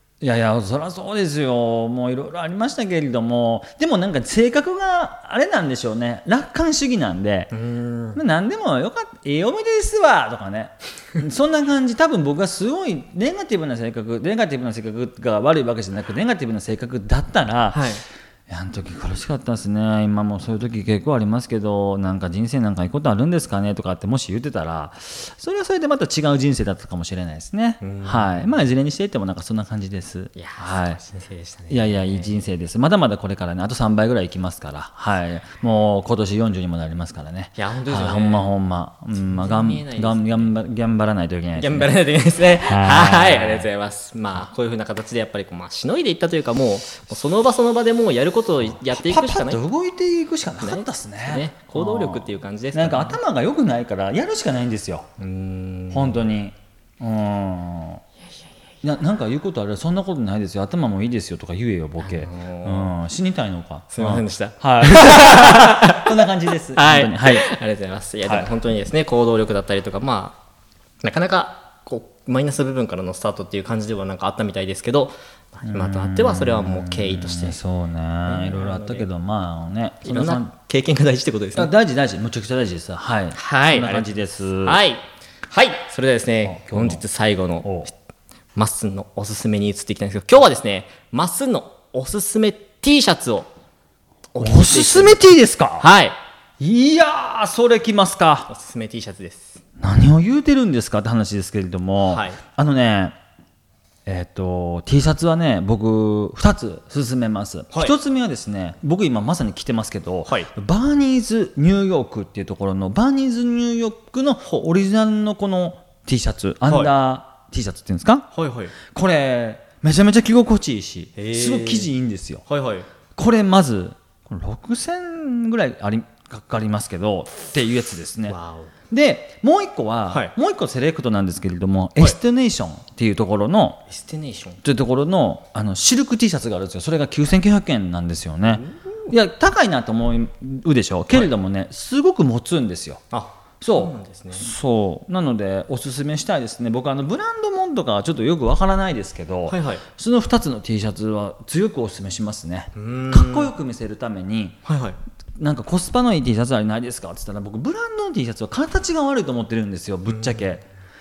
いやいやそりゃそうですよもういろいろありましたけれどもでもなんか性格があれなんでしょうね楽観主義なんでまあ何でもよかったええ思い出ですわとかねそんな感じ多分僕はすごいネガティブな性格ネガティブな性格が悪いわけじゃなくネガティブな性格だったら、はいいやあの時苦しかったですね今もそういう時結構ありますけどなんか人生なんかいいことあるんですかねとかってもし言ってたらそれはそれでまた違う人生だったかもしれないですねはいまあいずれにしていてもなんかそんな感じですいやー、ははいい、人生でしたねいやいやいい人生ですまだまだこれからねあと3倍ぐらいいきますからはいもう今年40にもなりますからねいや本当ですよねはいほんまほんま、うんまあ、がん全然見えないですねがん頑張頑張らないといけないですね頑張らないといけないですね。ははいい、ありがとうございます。まあ、こういうふうな形で、やっぱりこう、まあ、しのいでいったというか、もう、もうその場その場でもうやることをやっていパくッしパかッない。と動いていくしかなかったですねね行動力っていう感じですかねなんか頭が良くないからやるしかないんですようーん。本当にうんななんか言うことあれそんなことないですよ頭もいいですよとか言えよボケ、うん、死にたいのかすみませんでした。うんはい こんな感じで すはい、本当にはいありがとうございます。いや、はいでも本当にですね、行動力だったりとか、まあ、なかなか、こう、マイナス部分からのスタートっていう感じではなんかあったみたいですけど、まあ今となってはそれはもう経緯として、そうねいろいろあったけどまあねいろんな経験が大事ってことですあね。大事大事むちゃくちゃ大事ですはいはいそんな感じですいはい。はい。それではですね、あ今本日の日最後のおうまっすんのおすすめに移っていきたいんですけど今日はですねまっすんのおすすめ T シャツをおおすすめ T ですかはいいやーそれきますかおすすめ T シャツです何を言うてるんですかって話ですけれども、はいあのねえっ、と T シャツはね僕2つ勧めます、はい1つ目はですね僕今まさに着てますけど、はいバーニーズニューヨークっていうところのバーニーズニューヨークのオリジナルのこの T シャツアンダー T シャツっていうんですかはいはいこれめちゃめちゃ着心地いいしへーすごく生地いいんですよはいはいこれまずこれ6000ぐらいありかかりますけどっていうやつですねわでもう一個は、はいもう一個セレクトなんですけれども、いエステネーションっていうところのエステネーションというところのあのシルク T シャツがあるんですよそれが9900円なんですよねいや高いなと思うでしょうけれどもね、すごく持つんですよあそそううなんですねそうなのでおすすめしたいですね僕あのブランドもんとかはちょっとよくわからないですけど、はいはいその2つの T シャツは強くおすすめしますねかっこよく見せるためにはいはいなんかコスパのいい T シャツあれないですかって言ったら僕ブランドの T シャツは形が悪いと思ってるんですよぶっちゃけ。